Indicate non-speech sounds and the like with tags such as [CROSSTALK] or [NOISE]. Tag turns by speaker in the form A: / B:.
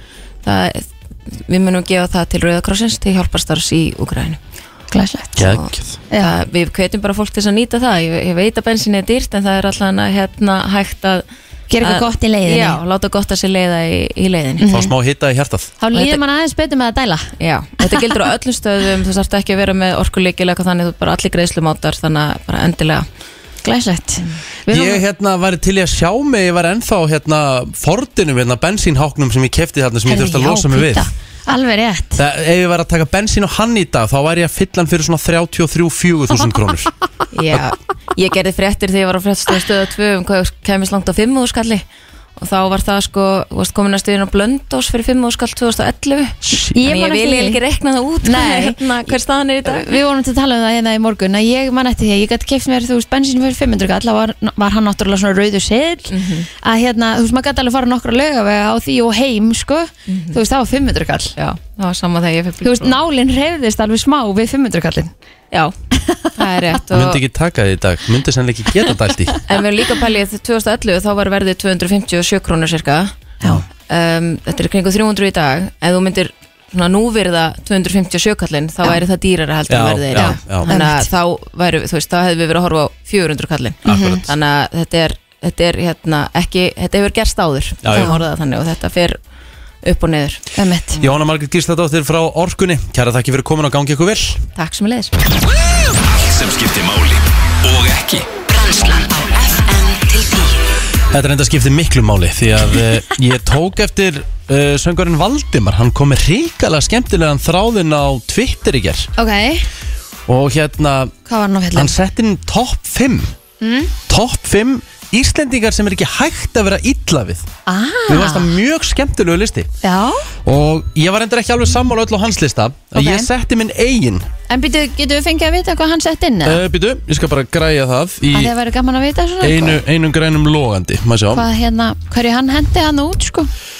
A: það, við munum gefa það til Rauðakrossins til hjálparstarfs í Úkraðinu
B: Glæslegt
C: Gekkið
A: það, við hvetjum bara fólk til þess að nýta það ég, ég veit að bensin er dýrt en það er alltaf hérna hægt að
D: Gera eitthvað
A: að-
D: gott í leiðinni.
A: já, láta gott að sér leiða í, í leiðinni
C: Fá smá hitta í hjartað
D: Þá líður
A: Þetta-
D: mann aðeins betur með að dæla
A: já, þetta gildur á öllum stöðum þú þarf ekki að vera með orkuleikil eitthvað þannig þú bara allir greiðslumátar þannig að bara endilega
D: Glæslegt Við
C: Ég hérna væri til í að sjá mig Ég var ennþá hérna fordinum hérna bensínháknum sem ég kefti þarna sem ég
D: Heyrðu,
C: þurfti að
D: já,
C: losa mig við
D: píta. Alveg rétt
C: Það, ef ég væri að taka bensín og hann í dag þá væri ég að fylla hann fyrir svona 33-4000 krónur
A: já, ég gerði fréttir þegar ég var á fréttstöðu stöða 2 um hvað ég kemist langt á 5 skalli og þá var það sko, þú varst komin að stuðin á Blöndós fyrir 5 skall 2011
D: Ég
A: Þannig
D: man
A: ég
D: eftir
A: vil
D: því.
A: ekki rekna það út
D: Nei.
A: [LAUGHS] hérna, hver staðan er í dag
D: Við vorum til að tala um það hérna í morgun að ég mann eftir því að ég gæti keift mér, þú veist, bensin fyrir 500 kall þá var, var hann náttúrulega svona rauður seðl
C: Mhm.
D: að hérna, þú veist, maður gæti alveg fara nokkra lögavega á því og heim, sko
C: Mhm.
D: þú veist, það var 500 kall
A: Já, það var sama þegar ég fyrir
D: þú veist, nálinn reyðist alveg smá við 500 kallin
A: Já, það er rétt
C: Myndi
A: og,
C: ekki taka þið í dag, myndi sennilega ekki geta dælt í
A: En við erum líka pælið 2011 þá var verðið 257 krónur cirka
D: Já.
A: um, Þetta er kringu 300 í dag Ef þú myndir svona núvirða 257 kallinn þá væri það dýrara heldur en
C: Já,
A: verðið í
C: já,
A: dag.
C: já.
A: Þannig að þá væri, þú veist, þá hefðum við verið að horfa á 400 kallinn
C: Mhm. Akkurat.
A: Þannig að þetta er, þetta er hérna ekki, þetta hefur gerst áður
C: Já,
A: Það
C: já.
A: má orða það þannig og þetta fer upp og niður
D: Ömmett
C: Jóhanna Margrét Gísladóttir frá Orkunni Kæra þakki fyrir komin og gangi ykkur vel
A: Takk sem leiðis
E: Allt sem skiptir máli og ekki
F: Brennslan á FM til 10
C: Þetta er enda skiptið miklu máli því að eh, ég tók eftir uh, söngurinn Valdimar, hann kom með ríkala skemmtilegan þráðin á Twitter í ger
D: Ok,
C: og hérna,
D: hvað var hann á
C: hann
D: fjallin?
C: setti inn top 5 mm? top 5 Íslendingar sem er ekki hægt að vera illa við Við varst
D: Ah,
C: það mjög skemmtilegu listi
D: já
C: og ég var endur ekki alveg sammála öll á hans lista
D: Ok.
C: okay. ég setti minn eigin
D: En býtu, getur við fengið að vita hvað hann sett inn? eða?
C: uh, Býtu, ég skal bara græja það í
D: Að það væri gaman að vita svona sko.
C: einu, einum grænum logandi Má sjá,
D: Hvað hérna, hverju hann hendi hann út, sko